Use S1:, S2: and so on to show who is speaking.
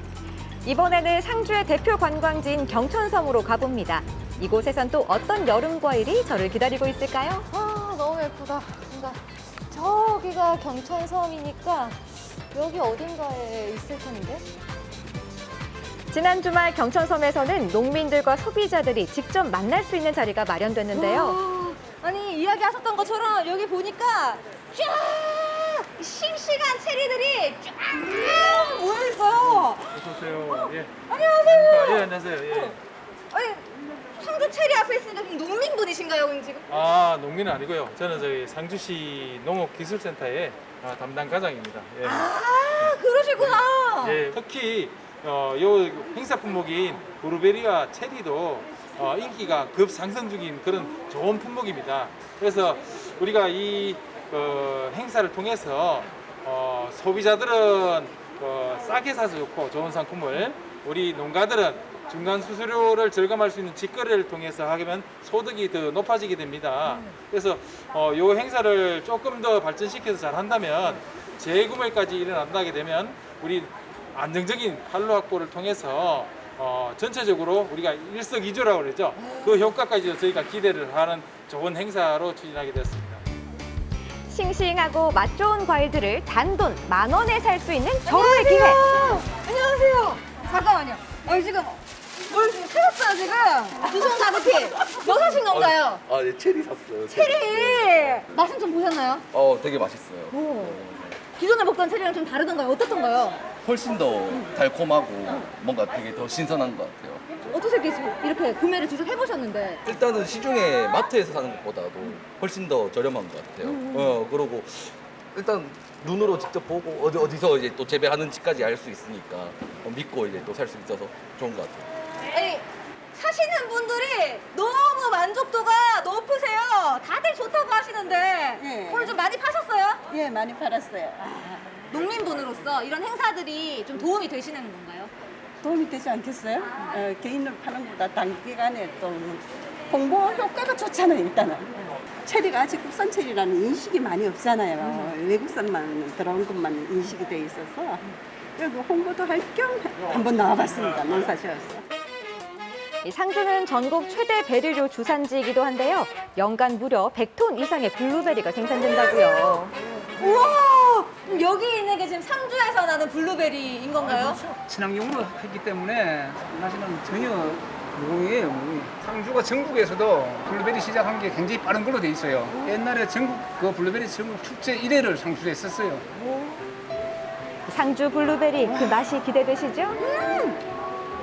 S1: 이번에는 상주의 대표 관광지인 경천섬으로 가봅니다. 이곳에선 또 어떤 여름 과일이 저를 기다리고 있을까요?
S2: 아 너무 예쁘다. 뭔가 저기가 경천 섬이니까 여기 어딘가에 있을 텐데.
S1: 지난 주말 경천섬에서는 농민들과 소비자들이 직접 만날 수 있는 자리가 마련됐는데요.
S2: 와, 아니 이야기하셨던 것처럼 여기 보니까 쫙 싱싱한 체리들이 쫙 모여 있어요.
S3: 어서 오세요. 예.
S2: 안녕하세요.
S3: 예, 안녕하세요. 예.
S2: 아니 상주 체리 앞에 있으니까 그럼 농민분이신가요, 그럼 지금?
S3: 아, 농민은 아니고요. 저는 저희 상주시 농업기술센터의 아, 담당 과장입니다. 예.
S2: 아 그러시구나.
S3: 예, 특히 어, 요 행사 품목인 브루베리와 체리도 어, 인기가 급상승 중인 그런 좋은 품목입니다. 그래서 우리가 이 어, 행사를 통해서 어, 소비자들은 어, 싸게 사서 좋고 좋은 상품을 우리 농가들은 중간 수수료를 절감할 수 있는 직거래를 통해서 하면 소득이 더 높아지게 됩니다. 그래서 어, 요 행사를 조금 더 발전시켜서 잘 한다면 재구매까지 일어난다게 되면 우리 안정적인 판로 확보를 통해서 어, 전체적으로 우리가 일석이조라고 그러죠. 그 효과까지 저희가 기대를 하는 좋은 행사로 추진하게 됐습니다.
S1: 싱싱하고 맛 좋은 과일들을 단돈 만 원에 살 수 있는 절호의 기회.
S2: 안녕하세요. 잠깐만요. 어, 지금 뭘 지금 사셨어요 지금? 두손 가득히. 뭐 사신 건가요?
S4: 아, 네, 체리 샀어요.
S2: 체리. 맛은 좀 보셨나요?
S4: 어, 되게 맛있어요.
S2: 오. 기존에 먹던 체리랑 좀 다르던가요? 어떻던가요?
S4: 훨씬 더 달콤하고 뭔가 되게 더 신선한 것 같아요.
S2: 어떠세요? 이렇게 지금 이렇게 구매를 직접 해보셨는데.
S4: 일단은 시중에 마트에서 사는 것보다도 훨씬 더 저렴한 것 같아요. 어, 그러고 일단 눈으로 직접 보고 어디 어디서 이제 또 재배하는지까지 알 수 있으니까 어, 믿고 이제 또 살 수 있어서 좋은 것 같아요.
S2: 아니 사시는 분들이 너무 만족도가 높으세요. 다들 좋다고 하시는데
S5: 네.
S2: 오늘 좀 많이 파셨어요?
S5: 예, 많이 팔았어요.
S2: 농민분으로서 이런 행사들이 좀 도움이 되시는 건가요?
S5: 도움이 되지 않겠어요? 어, 개인으로 파는 것보다 단기간에 또 홍보 효과가 좋잖아요, 일단은. 체리가 아직 국산 체리라는 인식이 많이 없잖아요. 외국산만 들어온 것만 인식이 돼 있어서 그래도 홍보도 할 겸 한번 나와봤습니다, 농사 지어서.
S1: 이 상주는 전국 최대 베리류 주산지이기도 한데요. 연간 무려 100톤 이상의 블루베리가 생산된다고요.
S2: 우와! 그럼 여기 있는 게 지금 상주에서 나는 블루베리인 건가요?
S6: 친환경으로 했기 때문에 사실은 전혀 무공이에요, 무공이. 상주가 전국에서도 블루베리 시작한 게 굉장히 빠른 걸로 돼 있어요. 옛날에 전국 그 블루베리 전국 축제 1회를 상주에 했었어요.
S1: 상주 블루베리 그 맛이 기대되시죠?